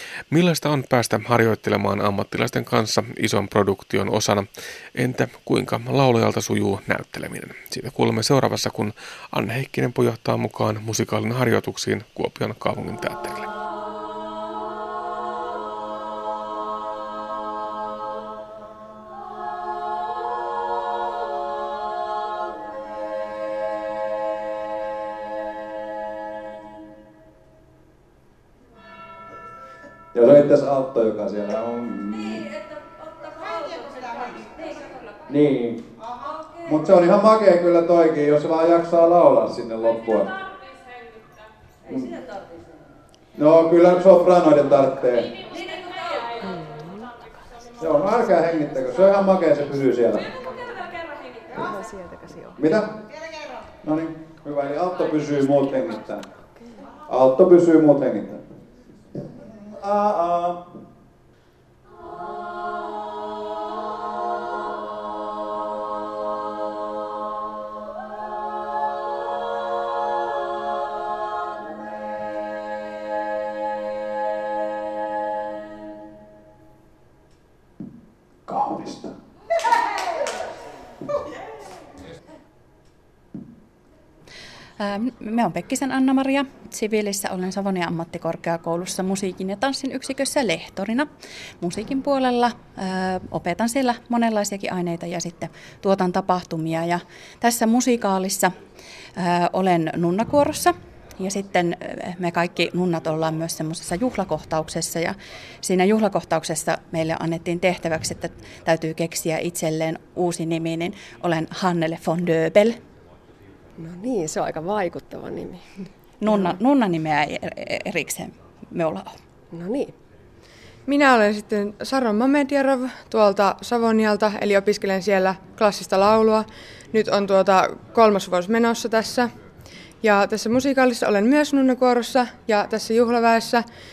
Millaista on päästä harjoittelemaan ammattilaisten kanssa ison produktion osana? Entä kuinka laulajalta sujuu näytteleminen? Siitä kuulemme seuraavassa, kun Anne Heikkinen pojahtaa mukaan musikaalin harjoituksiin Kuopion kaupungin teatterille. Ja löytäisi Autto, joka siellä on. Niin, että Niin. Mutta se on ihan makea kyllä toikin, jos vaan jaksaa laulaa sinne loppuun. Ei sitä No kyllä sopranoiden tarvitsee. Joo, no älkää hengittäkö. Se on ihan makea, se pysyy siellä. Mitä? No niin, hyvä. Eli Autto pysyy, muut hengittää. Autto pysyy, muut hengittää. uh, uh, Me on Pekkisen Anna-Maria. Siviilissä olen Savonia ammattikorkeakoulussa musiikin ja tanssin yksikössä lehtorina. Musiikin puolella opetan siellä monenlaisiakin aineita ja sitten tuotan tapahtumia. Ja tässä musiikaalissa olen nunnakuorossa ja sitten me kaikki nunnat ollaan myös semmoisessa juhlakohtauksessa ja siinä juhlakohtauksessa meille annettiin tehtäväksi, että täytyy keksiä itselleen uusi nimi, niin olen Hannele von Döbel. No niin, se on aika vaikuttava nimi. Nunna, nunna nimeä ei er- erikseen me ollaan. No niin. Minä olen sitten Sara Mamedjarov tuolta Savonialta, eli opiskelen siellä klassista laulua. Nyt on tuota kolmas vuosi menossa tässä. Ja tässä musiikaalissa olen myös nunnakuorossa ja tässä juhlaväessä.